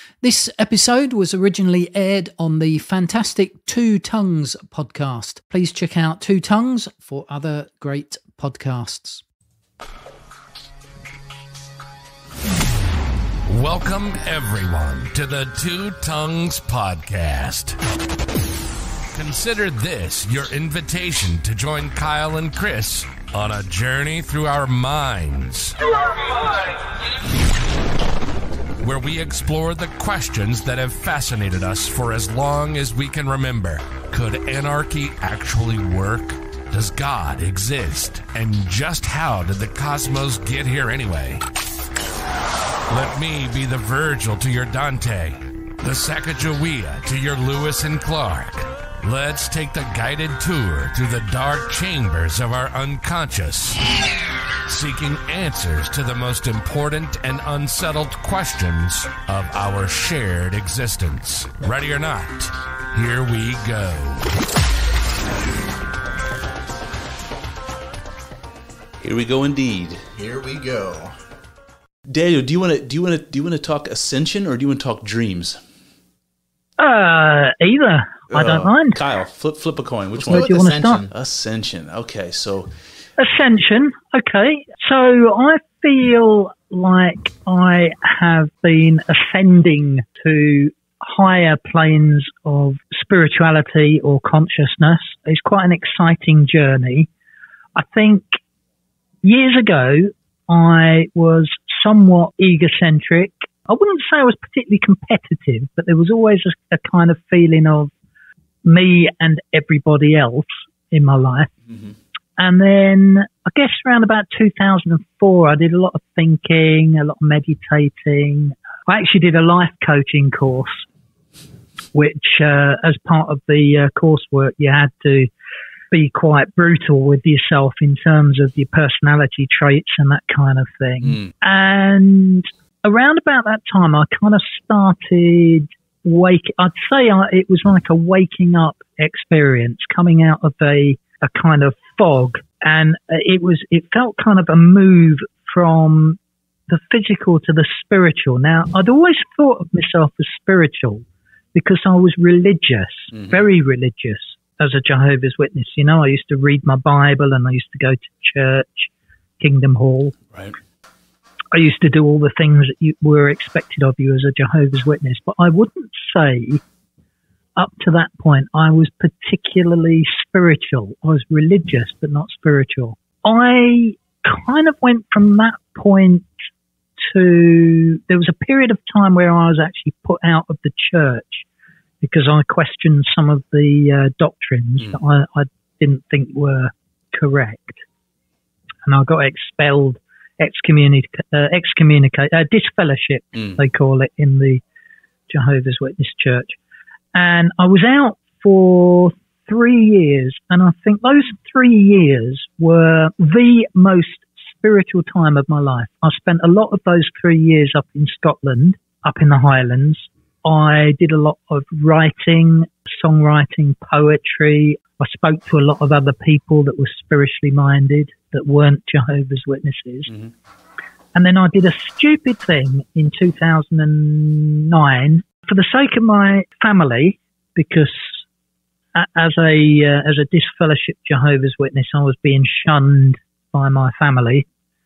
This episode was originally aired on the fantastic Two Tongues podcast. Please check out Two Tongues for other great podcasts. Welcome, everyone, to the Two Tongues Podcast. Consider this your invitation to join Kyle and Chris on a journey through our minds. Where we explore the questions that have fascinated us for as long as we can remember. Could anarchy actually work? Does God exist? And just how did the cosmos get here anyway? Let me be the Virgil to your Dante, the Sacagawea to your Lewis and Clark. Let's take the guided tour through the dark chambers of our unconscious, seeking answers to the most important and unsettled questions of our shared existence. Ready or not, here we go. Here we go, indeed. Here we go. Daniel, do you want to do you want to do you want to talk ascension or do you want to talk dreams? Uh, either. I don't Uh, mind. Kyle, flip flip a coin. Which Where one? do you want to start? Ascension. Okay, so Ascension. Okay. So I feel like I have been ascending to higher planes of spirituality or consciousness. It's quite an exciting journey. I think years ago I was somewhat egocentric. I wouldn't say I was particularly competitive, but there was always a, a kind of feeling of me and everybody else in my life. And then I guess around about 2004, I did a lot of thinking, a lot of meditating. I actually did a life coaching course, which, uh, as part of the uh, coursework, you had to be quite brutal with yourself in terms of your personality traits and that kind of thing. Mm. And around about that time, I kind of started wake. I'd say I, it was like a waking up experience coming out of a, a kind of fog. And uh, it was, it felt kind of a move from the physical to the spiritual. Now, I'd always thought of myself as spiritual because I was religious, mm-hmm. very religious as a Jehovah's Witness. You know, I used to read my Bible and I used to go to church, Kingdom Hall. right. I used to do all the things that you were expected of you as a Jehovah's Witness, but I wouldn't say up to that point I was particularly spiritual. I was religious, but not spiritual. I kind of went from that point to there was a period of time where I was actually put out of the church because I questioned some of the uh, doctrines that I, I didn't think were correct, and I got expelled excommunicate, uh, excommunicate, uh, disfellowship, Mm. they call it in the Jehovah's Witness Church. And I was out for three years, and I think those three years were the most spiritual time of my life. I spent a lot of those three years up in Scotland, up in the Highlands. I did a lot of writing, songwriting, poetry. I spoke to a lot of other people that were spiritually minded that weren't Jehovah's Witnesses. And then I did a stupid thing in 2009 for the sake of my family, because as a uh, as a disfellowship Jehovah's Witness, I was being shunned by my family